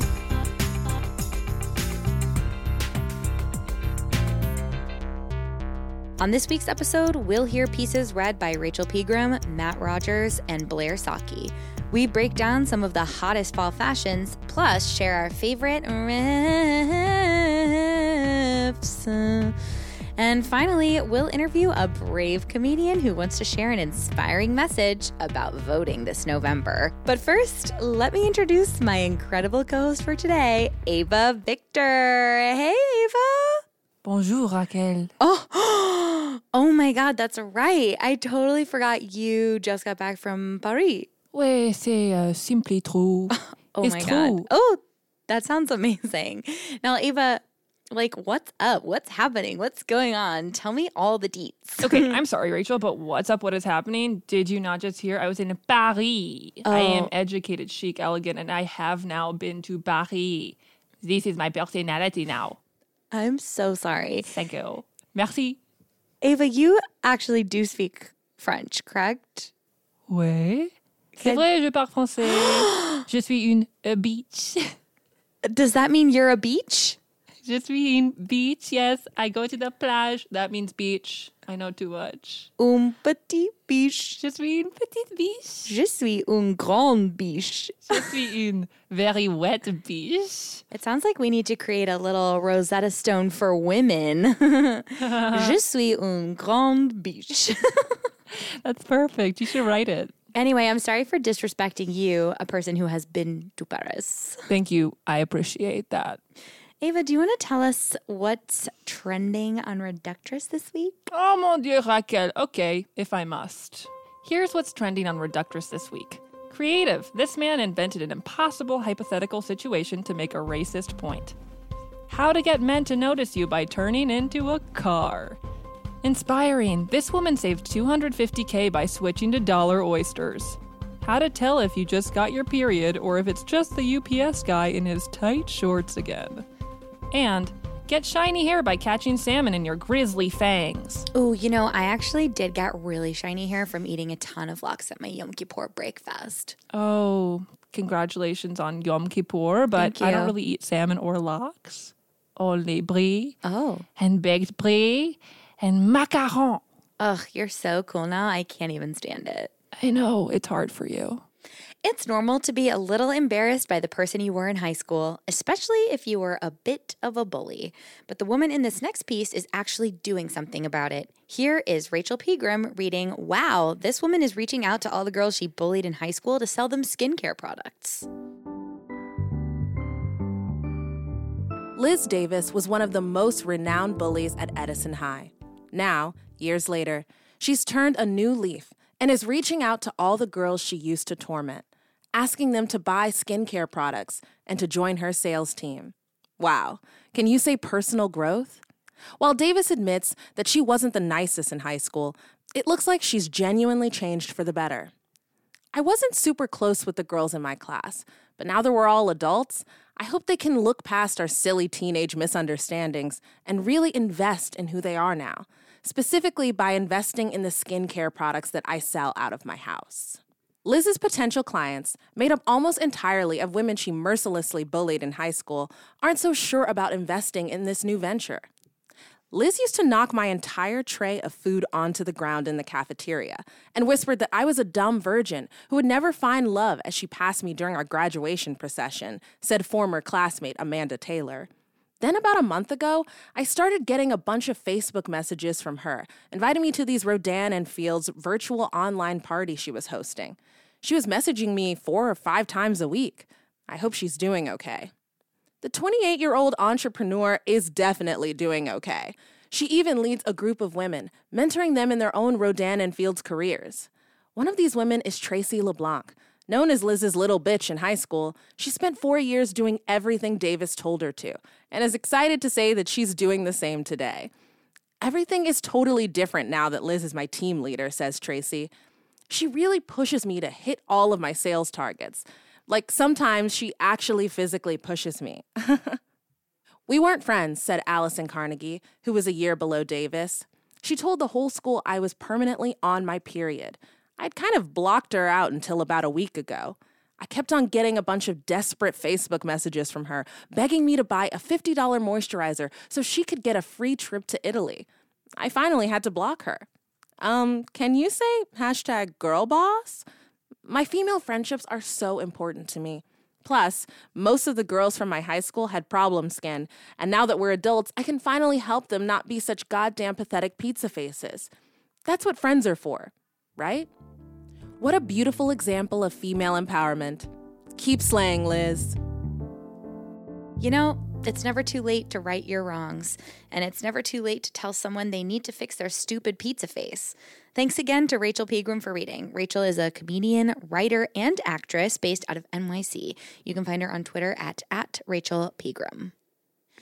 On this week's episode, we'll hear pieces read by Rachel Pegram, Matt Rogers, and Blair Socci. We break down some of the hottest fall fashions, plus share our favorite riffs. And finally, we'll interview a brave comedian who wants to share an inspiring message about voting this November. But first, let me introduce my incredible co host for today, Eva Victor. Hey, Eva. Bonjour, Raquel. Oh, oh my God, that's right. I totally forgot you just got back from Paris. Oui, c'est uh, simply true. Oh it's my true. God. Oh, that sounds amazing. Now, Eva, like, what's up? What's happening? What's going on? Tell me all the deets. Okay, I'm sorry, Rachel, but what's up? What is happening? Did you not just hear? I was in Paris. I am Oh. educated, chic, elegant, and I have now been to Paris. This is my personality now. I'm so sorry. Thank you. Merci. Eva, you actually do speak French, correct? Oui. C'est vrai, je parle français. je suis une euh, a beach. Does that mean you're a beach? Suis une beach, yes. I go to the plage. That means beach. I know too much. Un petit biche. Je suis une petite biche. Je suis un grand biche. Je suis une very wet biche. It sounds like we need to create a little Rosetta Stone for women. Je suis un grand biche. That's perfect. You should write it. anyway, I'm sorry for disrespecting you, a person who has been to Paris. Thank you. I appreciate that. Eva, do you want to tell us what's trending on Reductress this week? Oh mon dieu, Raquel. Okay, if I must. Here's what's trending on Reductress this week. Creative. This man invented an impossible hypothetical situation to make a racist point. How to get men to notice you by turning into a car. Inspiring. This woman saved 250k by switching to dollar oysters. How to tell if you just got your period or if it's just the UPS guy in his tight shorts again. And get shiny hair by catching salmon in your grizzly fangs. Oh, you know, I actually did get really shiny hair from eating a ton of lox at my Yom Kippur breakfast. Oh, congratulations on Yom Kippur, but I don't really eat salmon or lox. Only brie Oh. and baked brie and macaron. Ugh, you're so cool now. I can't even stand it. I know it's hard for you. It's normal to be a little embarrassed by the person you were in high school, especially if you were a bit of a bully. But the woman in this next piece is actually doing something about it. Here is Rachel Pegram reading Wow, this woman is reaching out to all the girls she bullied in high school to sell them skincare products. Liz Davis was one of the most renowned bullies at Edison High. Now, years later, she's turned a new leaf and is reaching out to all the girls she used to torment, asking them to buy skincare products and to join her sales team. Wow, can you say personal growth? While Davis admits that she wasn't the nicest in high school, it looks like she's genuinely changed for the better. I wasn't super close with the girls in my class, but now that we're all adults, I hope they can look past our silly teenage misunderstandings and really invest in who they are now, specifically by investing in the skincare products that I sell out of my house. Liz's potential clients, made up almost entirely of women she mercilessly bullied in high school, aren't so sure about investing in this new venture. Liz used to knock my entire tray of food onto the ground in the cafeteria and whispered that I was a dumb virgin who would never find love as she passed me during our graduation procession, said former classmate Amanda Taylor. Then, about a month ago, I started getting a bunch of Facebook messages from her, inviting me to these Rodan and Fields virtual online party she was hosting. She was messaging me four or five times a week. I hope she's doing okay. The 28 year old entrepreneur is definitely doing okay. She even leads a group of women, mentoring them in their own Rodan and Fields careers. One of these women is Tracy LeBlanc. Known as Liz's little bitch in high school, she spent four years doing everything Davis told her to, and is excited to say that she's doing the same today. Everything is totally different now that Liz is my team leader, says Tracy. She really pushes me to hit all of my sales targets. Like sometimes she actually physically pushes me. we weren't friends, said Allison Carnegie, who was a year below Davis. She told the whole school I was permanently on my period. I'd kind of blocked her out until about a week ago. I kept on getting a bunch of desperate Facebook messages from her, begging me to buy a $50 moisturizer so she could get a free trip to Italy. I finally had to block her. Um, can you say hashtag girlboss? My female friendships are so important to me. Plus, most of the girls from my high school had problem skin, and now that we're adults, I can finally help them not be such goddamn pathetic pizza faces. That's what friends are for, right? What a beautiful example of female empowerment. Keep slaying, Liz. You know, it's never too late to right your wrongs, and it's never too late to tell someone they need to fix their stupid pizza face. Thanks again to Rachel Pegram for reading. Rachel is a comedian, writer, and actress based out of NYC. You can find her on Twitter at, at Rachel Pegram.